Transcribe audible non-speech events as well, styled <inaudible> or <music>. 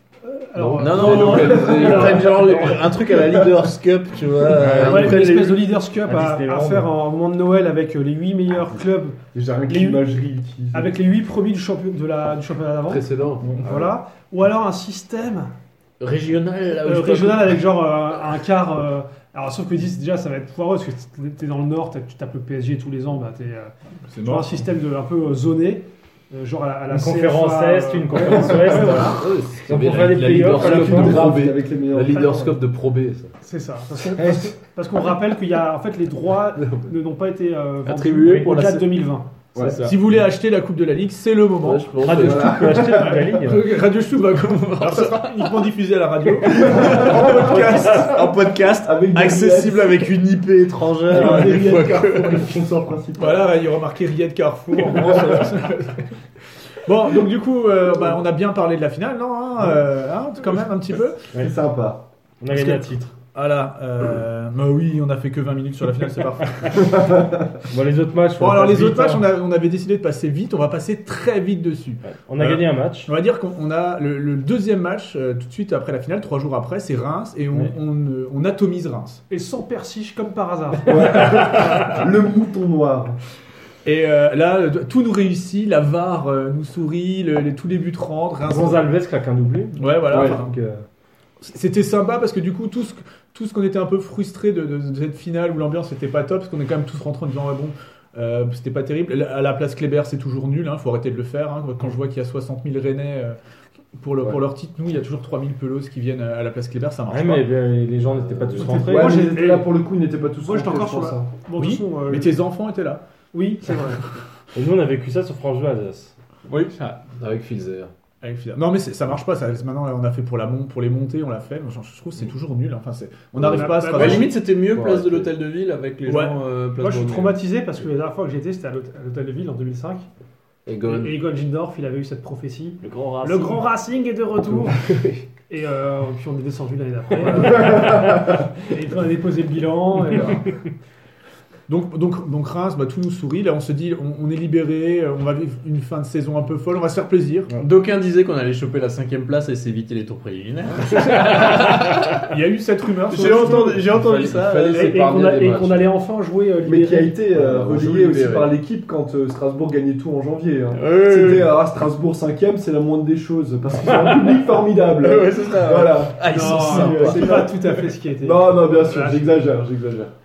Alors, Non, non, non, délocalisé. ils prennent genre un truc à la Leaders Cup, tu vois. euh, Ouais, ils une prennent les- espèce de Leaders Cup à à, Disneyland. à faire en moment de Noël avec euh, les 8 meilleurs clubs, Déjà, rien que Les- Ah, l'imagerie utilisée. avec les 8 premiers du, champion- de la, du championnat d'avant. précédent. Voilà. Ou alors un système Régional, là, où Ah euh, je sais pas régional avec genre euh, un quart. euh, alors, sauf que 10, déjà, ça va être foireux parce que t'es- t'es dans le Nord, t'as- tu tapes le PSG tous les ans, bah, t'es. euh, C'est Genre un mort. système de, un peu euh, zoné, euh, genre à la, à la Une CFA, conférence <laughs> Est, une conférence euh, ouais, Ouest. voilà. Ouais, c'est- Donc, mais on fait les playoffs à la leadership fin. de Grave, Pro B. avec les meilleurs. La leaderscope de Pro B, ça. C'est ça. Parce qu'on, parce que- parce qu'on rappelle qu'il y a en fait les droits ne n'ont pas été euh, vendus Attribués pour la au-delà de C- 2020. Ouais, c'est ça. si vous voulez acheter la Coupe de la Ligue, c'est le moment. Ouais, je pense Radio que- Stuck peut acheter toute la Ligue. <laughs> Radio Chou va comment Alors ça sera uniquement diffusé à la <laughs> radio. un podcast, un podcast Avec des accessible avec une IP étrangère. Avec des des fois, rillettes quoi. Carrefour, le sponsor principal. voilà, il y aura marqué Riyad Carrefour. en gros, ça- <laughs> bon, donc du coup, euh, bah, on a bien parlé de la finale, non hein, euh, hein, Quand même, un petit peu. C'est sympa. On a gagné un titre. Voilà. euh, bah oui, on a fait que 20 minutes sur la finale, c'est parfait. Bon, les autres matchs. Bon, on alors passe les autres vite, matchs, hein. on, a- on avait décidé de passer vite. On va passer très vite dessus. Ouais. On a Euh, gagné un match. On va dire qu'on on a le, le deuxième match euh, tout de suite après la finale, trois jours après, c'est Reims et on, Ouais. on, euh, on atomise Reims. Et sans persiche comme par hasard. Le mouton noir. Et euh, là, euh, tout nous réussit, la VAR euh, nous sourit, le- les- tous les buts rentrent. Reims Gonzalves claque un doublé. Ouais, voilà. Ouais, enfin, donc, euh, C'était sympa parce que du coup, tout ce, que- tout ce qu'on était un peu frustré de, de- de cette finale où l'ambiance n'était pas top, parce qu'on est quand même tous rentrés en disant, ouais, bon, euh, c'était pas terrible. La- À la place Kléber, c'est toujours nul, hein, faut arrêter de le faire. hein. Quand je vois qu'il y a 60 000 Rennais euh, pour, le- pour leur titre, nous, il y a toujours 3000 pelos qui viennent à la place Kléber, ça marche ouais, pas. mais les les gens n'étaient pas tous rentrés. Ouais, moi, mais j'ai- là pour le coup, ils n'étaient pas tous Moi, j'étais rentrés, encore je sur pense, Bon, de Oui, toute façon, euh, Mais tes enfants étaient là. Oui, c'est vrai. Et nous, on a vécu ça sur France Bleu Alsace. Oui, Avec Filzer. Avec Fidel. Non, mais c'est- ça marche pas. Ça, maintenant, là, on a fait pour la mon- pour les montées, on l'a fait. Moi, je je trouve que c'est toujours nul. Enfin, c'est, on n'arrive Ouais, pas à se bah, À la rattacher. limite, c'était mieux Ouais, place de c'est- l'hôtel de ville avec les Ouais. gens. euh, place Moi, je suis Beauvais. traumatisé parce que la dernière fois que j'étais, c'était à l'hôtel à l'hôtel de ville en 2005. Et Gone. Et Egon Gindorf, il avait eu cette prophétie. Le grand Le grand Racing est de retour. et euh, puis on est descendu l'année d'après. et puis on a déposé le bilan. et, euh, Donc, donc, donc Reims, bah, tout nous sourit. Là, on se dit, on, on est libéré. euh, On va vivre une fin de saison un peu folle. On va se faire plaisir. D'aucuns disaient qu'on allait choper la cinquième place et s'éviter les tours préliminaires. Il y a eu cette rumeur. sur J'ai le- entendu, j'ai entendu Il ça. euh, fallait- il et- fallait et qu'on a- s'épargner et des qu'on matchs. allait enfin jouer euh, hein. Mais qui a libéré. été euh, Ouais, on joue relayé aussi libéré. par l'équipe quand euh, Strasbourg gagnait tout en janvier. hein. Ouais, C'était euh, ah, Strasbourg 5ème, c'est la moindre des choses parce qu'ils ont un public <laughs> formidable. ouais, ouais, c'est ça. Voilà. Ah, ils sont Non, sympas. sympas. c'est pas tout à fait ce qui a été. Non, non, bien sûr, Voilà. j'exagère, j'exagère.